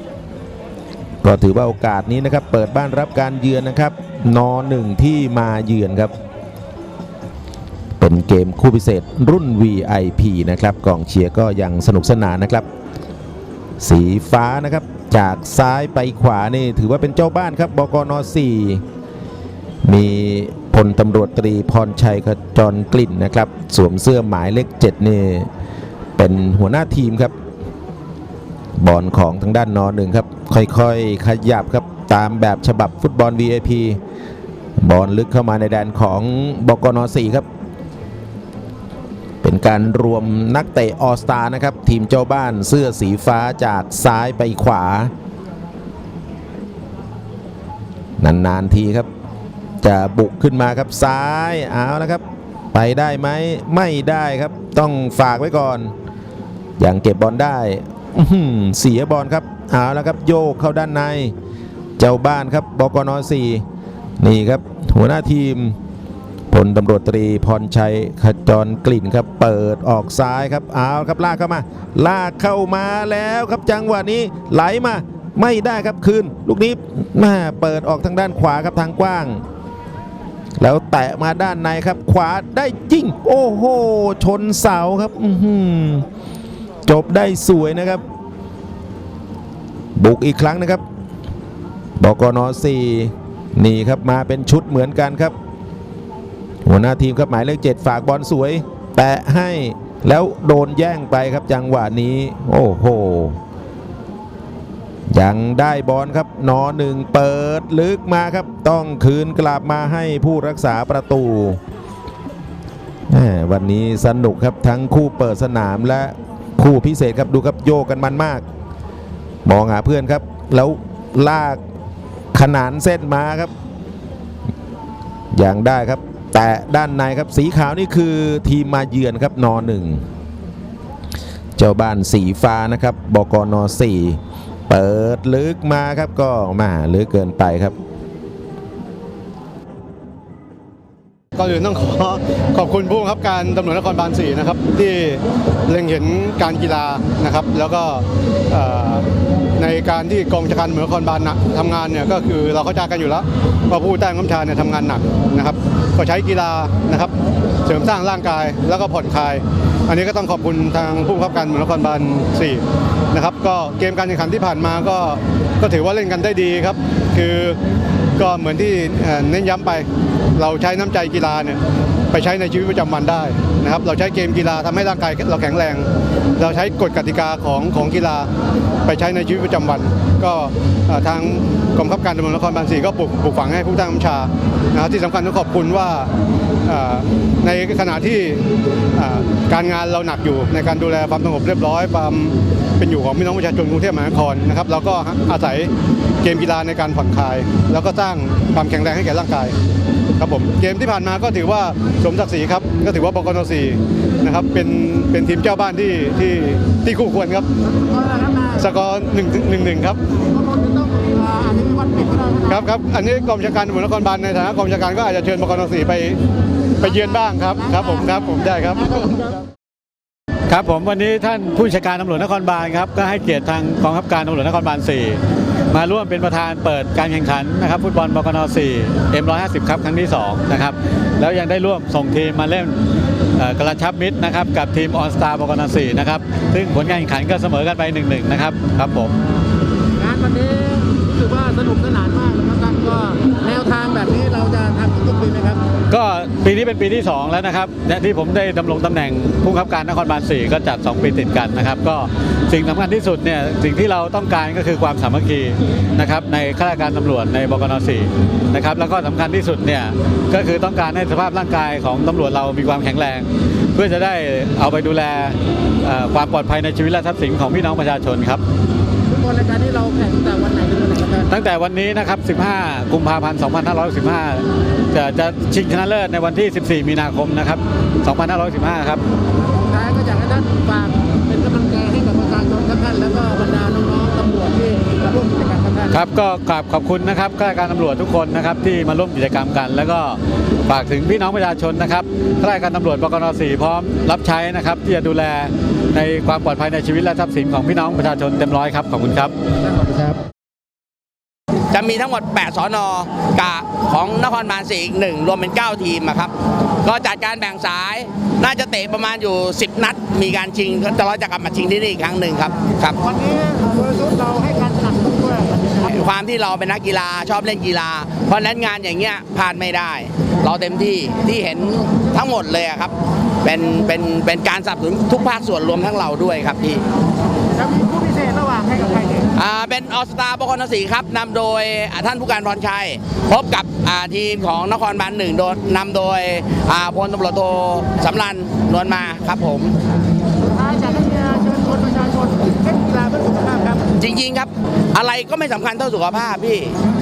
4ก็ถือว่าโอกาสนี้นะครับ เปิดบ้านรับการเยือนนะครับนหนึ่งที่มาเยือนครับ เป็นเกมคู่พิเศษรุ่น VIP นะครับกองเชียร์ก็ยังสนุกสนานนะครับ สีฟ้านะครับจากซ้ายไปขวานี่ถือว่าเป็นเจ้าบ้านครับบกน4มี พลตำรวจตรีพรชัยขจรกลิ่นนะครับ สวมเสื้อหมายเลข7นี่เป็นหัวหน้าทีมครับบอลของทางด้านนอหนึ่งครับ ค่อยๆ ขยับครับตามแบบฉบับฟุตบอล VIP บอลลึกเข้ามาในแดนของบกน4ครับ เป็นการรวมนักเตะออสตานะครับ ทีมเจ้าบ้านเสื้อสีฟ้าจากซ้ายไปขวา นาน ๆ ทีครับ จะบุกขึ้นมาครับซ้ายเอาแล้วครับ ไปได้ไหมไม่ได้ครับ ต้องฝากไว้ก่อนอยังเก็บบอลได้เสียบอลครับเอาแล้วครับ โยกเข้าด้านใน เจ้าบ้านครับบกน4นี่ครับ หัวหน้าทีมพลตำรวจตรีพรชัยขจรกลิ่นครับ เปิดออกซ้ายครับเอาครับลากเข้ามา ลากเข้ามาแล้วครับจังหวะนี้ไหลมาไม่ได้ครับคืน ลูกนี้แม่เปิดออกทางด้านขวาครับทางกว้าง แล้วแตะมาด้านในครับ ขวาได้จริง โอ้โห ชนเสาครับอือหือจบได้สวยนะครับ บุกอีกครั้งนะครับบกน4นี่ครับมาเป็นชุดเหมือนกันครับ หัวหน้าทีมครับหมายเลขเจ็ดฝากบอลสวย แตะให้แล้วโดนแย่งไปครับจังหวะนี้ โอ้โห ยังได้บอลครับนอหนึ่งเปิดลึกมาครับ ต้องคืนกลับมาให้ผู้รักษาประตู วันนี้สนุกครับทั้งคู่เปิดสนามและคู่พิเศษครับดูครับโยกกันมันมาก มองหาเพื่อนครับ แล้วลากขนานเส้นมาครับ อย่างได้ครับ แต่ด้านในครับสีขาวนี่คือทีมมาเยือนครับนอหนึ่งเจ้าบ้านสีฟ้านะครับบกนสี่ เปิดลึกมาครับก็มาลึกเกินไปครับก่อนอื่นต้องขอขอบคุณผู้บังคับการตำรวจนครบาล4นะครับ ที่เล็งเห็นการกีฬานะครับ แล้วก็ในการที่กองจัดการตำรวจนครบาลนะทำงานเนี่ยก็คือเราเข้าใจกันอยู่แล้วว่าผู้ใต้บังคับบัญชาเนี่ยทำงานหนักนะครับ ก็ใช้กีฬานะครับ เสริมสร้างร่างกายแล้วก็ผ่อนคลาย อันนี้ก็ต้องขอบคุณทางผู้บังคับการตำรวจนครบาล4นะครับก็เกมการแข่งขันที่ผ่านมาก็ก็ถือว่าเล่นกันได้ดีครับ คือก็เหมือนที่เน้นย้ำไป เราใช้น้ำใจกีฬาเนี่ยไปใช้ในชีวิตประจำวันได้นะครับ เราใช้เกมกีฬาทำให้ร่างกายเราแข็งแรง เราใช้กฎกติกาของของกีฬาไปใช้ในชีวิตประจำวัน ก็ทางกองบังคับการตำรวจนครบาล4ก็ปลูกปลูกฝังให้ผู้ใต้บัญชานะที่สำคัญต้องขอบคุณว่า ในขณะที่การงานเราหนักอยู่ในการดูแลความสงบเรียบร้อยความเป็นอยู่ของพี่น้องประชาชนกรุงเทพมหานครนะครับเราก็อาศัยเกมกีฬาในการผ่อนคลาย แล้วก็สร้างความแข็งแรงให้แก่ร่างกาย ครับผมเกมที่ผ่านมาก็ถือว่าสมศักดิ์ศรีครับก็ถือว่าบกนสีนะครับเป็นเป็นทีมเจ้าบ้านที่ที่ที่คู่ควรครับสกอร์หนึ่งหนึ่งหนึ่งครับครับครับอันนี้กองชาการตำรวจนครบาลในฐานะกองชาการก็อาจจะเชิญบกนสีไปไปเยือนบ้างครับครับผมครับผมได้ครับครับผมวันนี้ท่านผู้ชาการตำรวจนครบาลครับก็ให้เกียรติทางกองบังคับการตำรวจนครบาล4 มาร่วมเป็นประธานเปิดการแข่งขันนะครับฟุตบอลบกน4 M150 ครับครั้งที่2นะครับแล้วยังได้ร่วมส่งทีมมาเล่นกระชับมิตรนะครับกับทีมออนสตาร์บกน4นะครับซึ่งผลการแข่งขันก็เสมอกันไป 1-1 นะครับครับผมงานวันนี้รู้สึกว่าสนุกสนานมากเลยครับก็แนวทางแบบนี้เราจะทำทุกปีไหมครับ ก็ปีนี้เป็นปีที่ 2 แล้วนะครับที่ผมได้ดำรงตำแหน่งผู้บังคับการนครบาล4ก็จัด 2 ปีติดกันนะครับ ก็สิ่งสำคัญที่สุดเนี่ยสิ่งที่เราต้องการก็คือความสามัคคีนะครับในข้าราชการตำรวจในบกน4นะครับแล้วก็สำคัญที่สุดเนี่ยก็คือต้องการให้สภาพร่างกายของตำรวจเรามีความแข็งแรง เพื่อจะได้เอาไปดูแลความปลอดภัยในชีวิตและทรัพย์สินของพี่น้องประชาชนครับฟุตบอลรายการนี้เราแข่งแต่วันไหน ตั้งแต่วันนี้นะครับ 15 กุมภาพันธ์ 2515 จะจะชิงชนะเลิศในวันที่ 14 มีนาคมนะครับ 2515 ครับสุดท้ายก็อยากให้ท่านฝากเป็นกำลังใจให้กับประชาชนครับท่านแล้วก็บรรดาน้องๆตำรวจที่มาร่วมกิจกรรมครับท่านครับก็กราบขอบคุณนะครับข้าราชการตำรวจทุกคนนะครับที่มาร่วมกิจกรรมกัน แล้วก็ฝากถึงพี่น้องประชาชนนะครับข้าราชการตำรวจบกน4พร้อมรับใช้นะครับ ที่จะดูแลในความปลอดภัยในชีวิตและทรัพย์สินของพี่น้องประชาชนเต็มร้อยครับขอบคุณครับครับ จะมีทั้งหมด 8 สอนอกะของนครบาลสีอีกหนึ่งรวมเป็น 9 ทีมอะครับ ก็จัดการแบ่งสาย น่าจะเตะประมาณอยู่ 10 นัด มีการชิงก็จะเราจะกลับมาชิงที่นี่อีกครั้งหนึ่งครับครับวันนี้โดยชุดเราให้การสนับสนุนด้วยนะครับความที่เราเป็นนักกีฬาชอบเล่นกีฬา เพราะฉะนั้นงานอย่างเงี้ยพลาดไม่ได้ เราเต็มที่ที่เห็นทั้งหมดเลยอะครับ เป็นเป็นเป็นการสนับสนุนทุกภาคส่วนรวมทั้งเราด้วยครับพี่ จะมีผู้พิเศษระหว่างให้กับใครเนี่ยอ่าเป็นออสตาบกนสีครับนำโดยอ่าท่านผู้การพรชัย พบกับอ่าทีมของนครบาลหนึ่งโดยนำโดยอ่าพลตำรวจโทสำรันนวลมาครับผมสุดท้ายอยากให้เชิญชวนประชาชนเล่นกีฬาเพื่อสุขภาพครับ จริงๆครับ อะไรก็ไม่สำคัญเท่าสุขภาพพี่